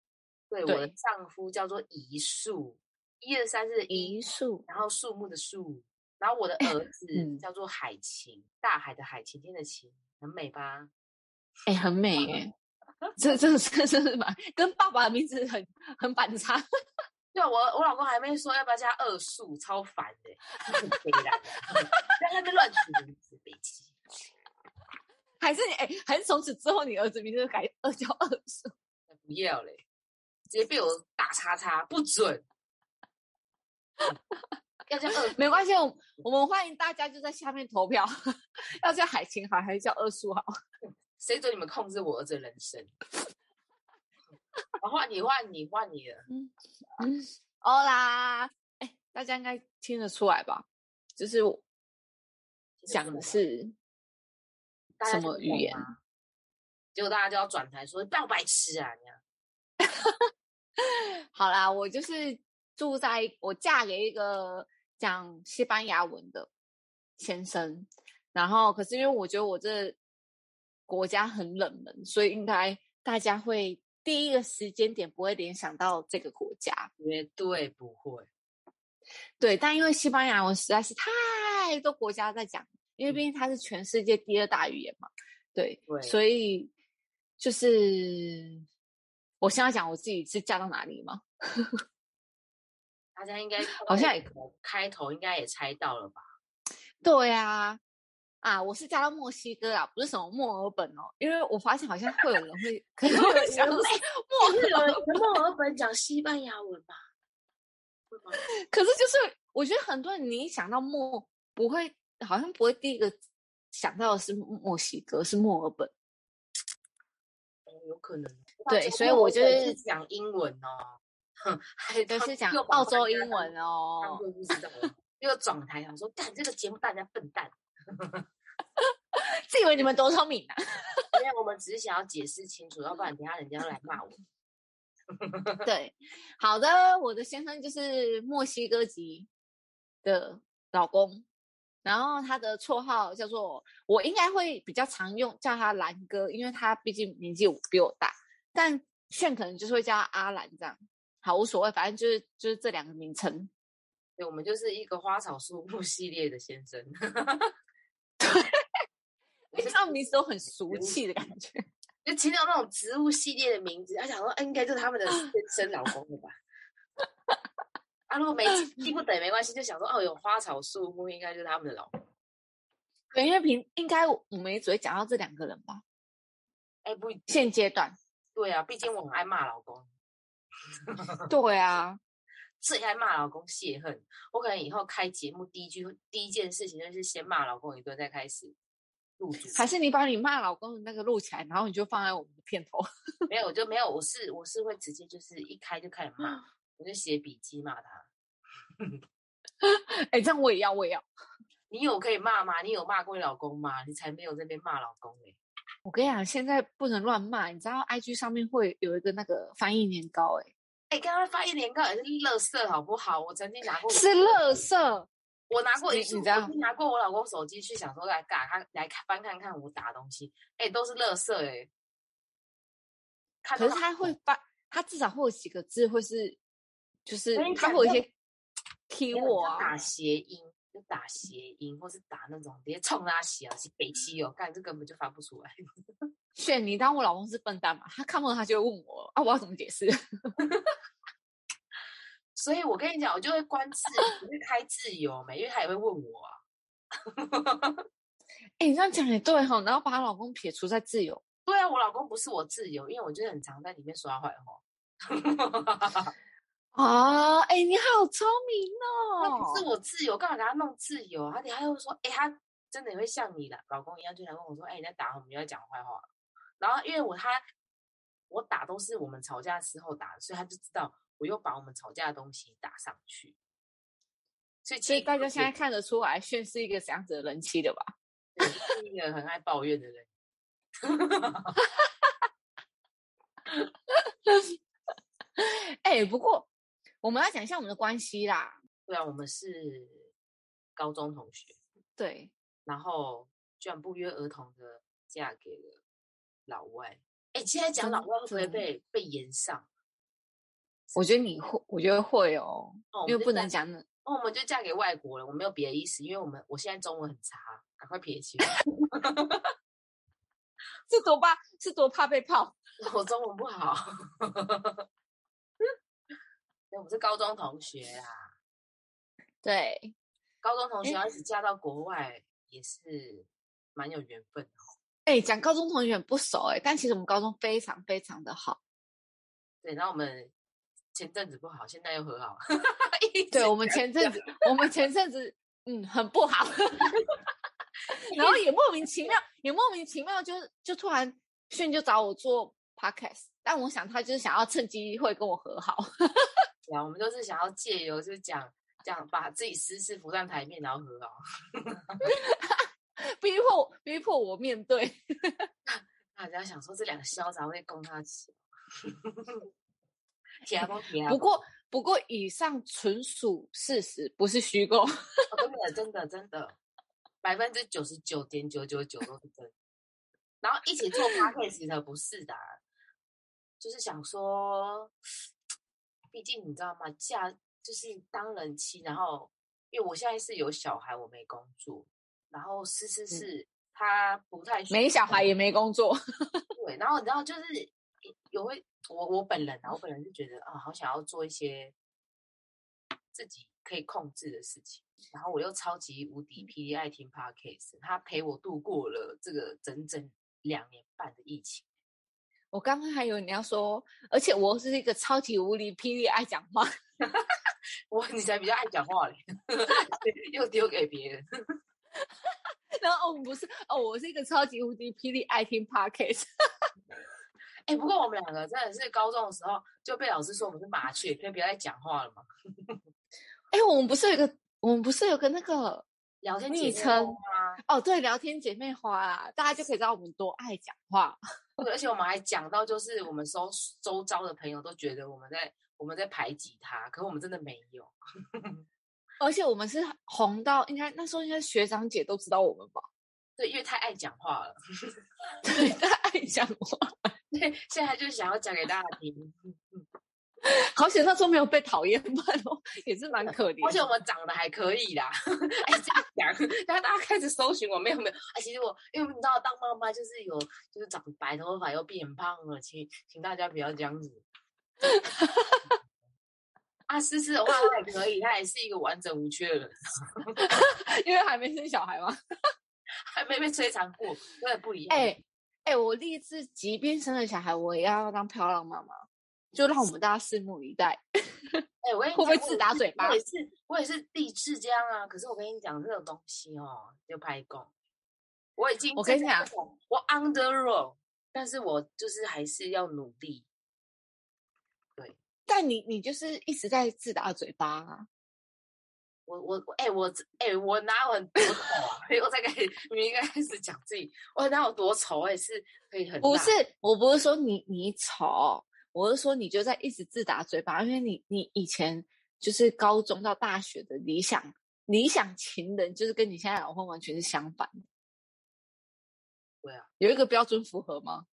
对，我的对丈夫叫做遗树，一二三四的一遗，树，然后树木的树，然后我的儿子嗯叫做海晴，大海的海，晴天的晴，很美吧？哎、很美耶、这这这这是蛮跟爸爸的名字很很反差。 对啊我我老公还没说要不要加二数，超烦的，很悲然，在那边乱取名字，北极。还是你哎、还是从此之后你儿子名字就改 二叫二叔，哎不要嘞，直接被我打叉叉，不准。嗯要叫二没关系，我我们欢迎大家就在下面投票， 要叫海清好还是叫二叔好？谁准你们控制我儿子的人生？我换你，换你，换你了。哦啦，哎、大家应该听得出来吧？就是我讲的是大家什听么得语懂言？吗？结果大家就要转台说你扮白痴啊！你啊好啦，我就是住在我嫁给一个讲西班牙文的先生，然后可是因为我觉得我这国家很冷门，所以应该大家会第一个时间点不会联想到这个国家。绝对不会。对，但因为西班牙文实在是太多国家在讲，因为毕竟它是全世界第二大语言嘛，对，对所以就是我现在讲我自己是嫁到哪里嘛，大家应该好像也开头应该也猜到了吧？对呀、啊，我是嫁到墨西哥啊，不是什么墨尔本哦，因为我发现好像会有人会可能会想说哎 墨尔本，墨尔本讲西班牙文吧？会吗？可是就是我觉得很多人你一想到墨不会，好像不会第一个想到的是墨西哥，是墨尔本。哦有可能。对这个所以墨我尔就本是讲英文哦，哼，还都当是讲又把澳大洲家英当文哦当。做不知道了， 又转台想说，干这个节目大家笨蛋。 自以为你们多 聪明啊！因为我们只是想要解释清楚，要不然等一下人家来骂我。对，好的，我的先生就是墨西哥籍的老公，然后他的绰号叫做，我应该会比较常用叫他兰哥，因为他毕竟年纪比我大，但炫可能就是会叫他阿兰这样。好，无所谓，反正就是就是这两个名称。对，我们就是一个花草树木系列的先 生，你知道名字都很俗气的感觉。 就听到那种植物系列的名字，他想说，哎，应该就是他们的 先生老公了吧？啊，如果没记不得也没关系，就想说，哦，有花草树木，应该就是他们的老公。对，因为平应该我们也只会讲到这两个人吧，哎，不一定，现阶段。对啊，毕竟我很爱骂老公。嗯对啊，最爱骂老公泄恨。我可能以后开节目第一句第一件事情就是先骂老公一顿，再开始入主。还是你把你骂老公的那个录起来，然后你就放在我们的片头。 没有，我就没有，我是我是会直接就是一开就开始嗯骂，我就写笔记骂他。哎，这样我也要，我也要。你有可以骂吗？你有骂过你老公吗？你才没有在那边骂老公欸嘞、我跟你讲，现在不能乱骂，你知道，IG 上面会有一个那个翻译年糕、欸，哎、刚刚发一年糕也是乐色，好不好？我曾经拿过我，是垃圾。我拿过你一次，你我知道曾经拿过我老公手机去想说来打看来看翻看看我打的东西，哎、都是乐色哎。看可到是他会翻，他至少会有几个字会是，就是我跟你他讲会有一那些 key 没有你就 word 啊打。谐音，就打谐音，或是打那种直接冲他写啊，是北七哦，干这根本就翻不出来。炫，你当我老公是笨蛋嘛？他看不懂，他就会问我啊，我要怎么解释？ 所以我跟你讲，我就会关自，我就开自由没，因为他也会问我啊。哎、你这样讲也对哈、然后把老公撇除在自由。对啊，我老公不是我自由，因为我就是很常在里面说他坏话。哦，哎、你好聪明他哦！不是我自由，干嘛给他弄自由啊？而且他又说，哎、他真的也会像你的老公一样，就来问我说，哎、你在打我们，又在讲坏话。啊然后因为我他我打都是我们吵架之后打的，所以他就知道我又把我们吵架的东西打上去。所以其所以实大我家现在也看得出来，炫是一个怎样子的人妻的吧？ 对是一个很爱抱怨的人。哎、不过我们要讲一下我们的关系啦。对啊，我们是高中同学，对，然后居然不约而同的嫁给了老外。哎，现在讲老真外会不会的被被延上？我觉得你会，我觉得会哦，哦，我因们就为不嫁能讲那哦，我们就嫁给外国人，我没有别的意思，因为我们我现在中文很差，赶快撇清。是多怕是多怕被泡。我中文不好。 对，我们是高中同学啊， 对，高中同学诶要一起嫁到国外也是蛮有缘分的哦。哎、讲高中同学很不熟哎、但其实我们高中非常非常的 好。对，然后我们前阵子不好，现在又和好。对，我们前阵子，我们前阵子，嗯，很不好， 然后也莫名其妙，也莫名其妙就，就突然炫就找我做 podcast，但我想他就是想要趁机会跟我和好，对啊，我们就是想要借由就是讲讲把自己私事浮上台面，然后和好。逼迫逼迫我面对。大家想说这两个潇洒会供他 起，铁不铁啊不过，不过以上纯属事实，不是虚构。 哦真的真的真的，百分之九十九点九九九都是真的。然后一起 做 podcast 的不是的啊、就是想说，毕竟你知道吗？嫁就是当人妻，然后因为我现在是有小孩，我没工作，然后思思是他不太需嗯没小孩也没工作，对，然后你知道就是有会我我本人啊，我本人是觉得啊，好想要做一些自己可以控制的事情，然后我又超级无嗯敌霹雳爱听 podcast，他陪我度过了这个整整两年半的疫情。 我刚刚还以为你要说，而且我是一个超级无理霹雳爱讲话。 我你才比较爱讲话嘞，又丢给别人。然后哦，不是哦，我是一个超级无敌霹雳爱听 podcast。哎、不过我们两个真的是高中的时候就被老师说我们是麻雀，可以不要再讲话了嘛。哎，我们不是有一个，我们不是有个那个聊天昵姐妹花称啊，哦，对，聊天姐妹花啊，大家就可以知道我们多爱讲话。对而且我们还讲到，就是我们周周遭的朋友都觉得我们在我们在排挤他，可我们真的没有。而且我们是红到，应该那时候应该学长姐都知道我们吧？ 对，因为太爱讲话了， 对，他爱讲话。对，现在就想要讲给大家 听。好险那时候没有被讨厌， 不然哦也是蛮可怜。而且我们长得还可以啦， 哎，这样讲，大家大家开始搜寻我，没有没有，哎，其实我因为你知道当妈妈就是有就是长白头发又变胖了，请请大家不要这样子。 啊，思思的话她也可以，她也是一个完整无缺的人， 因为还没生小孩嘛。还没被摧残过，有点不一样。哎、哎、我立志，即便生了小孩，我也要当漂亮妈妈，就让我们大家拭目以待。哎、我跟你会不会讲自我打是嘴巴我也是，我也是励志这样啊。可是我跟你讲，这种东西哦，就拍供。我已经我跟真你的讲那种，我 on the road，但是我就是还是要努力。但你你就是一直在自打嘴巴啊！我我我哎、我这哎、我哪有很多丑啊？ 我在跟你你应该开始讲自己，我哪有多丑？我也是可以很不辣是，我不是说你你丑，我是说你就在一直自打嘴巴，因为你你以前就是高中到大学的理想理想情人，就是跟你现在老公完全是相反的。对啊，有一个标准符合吗？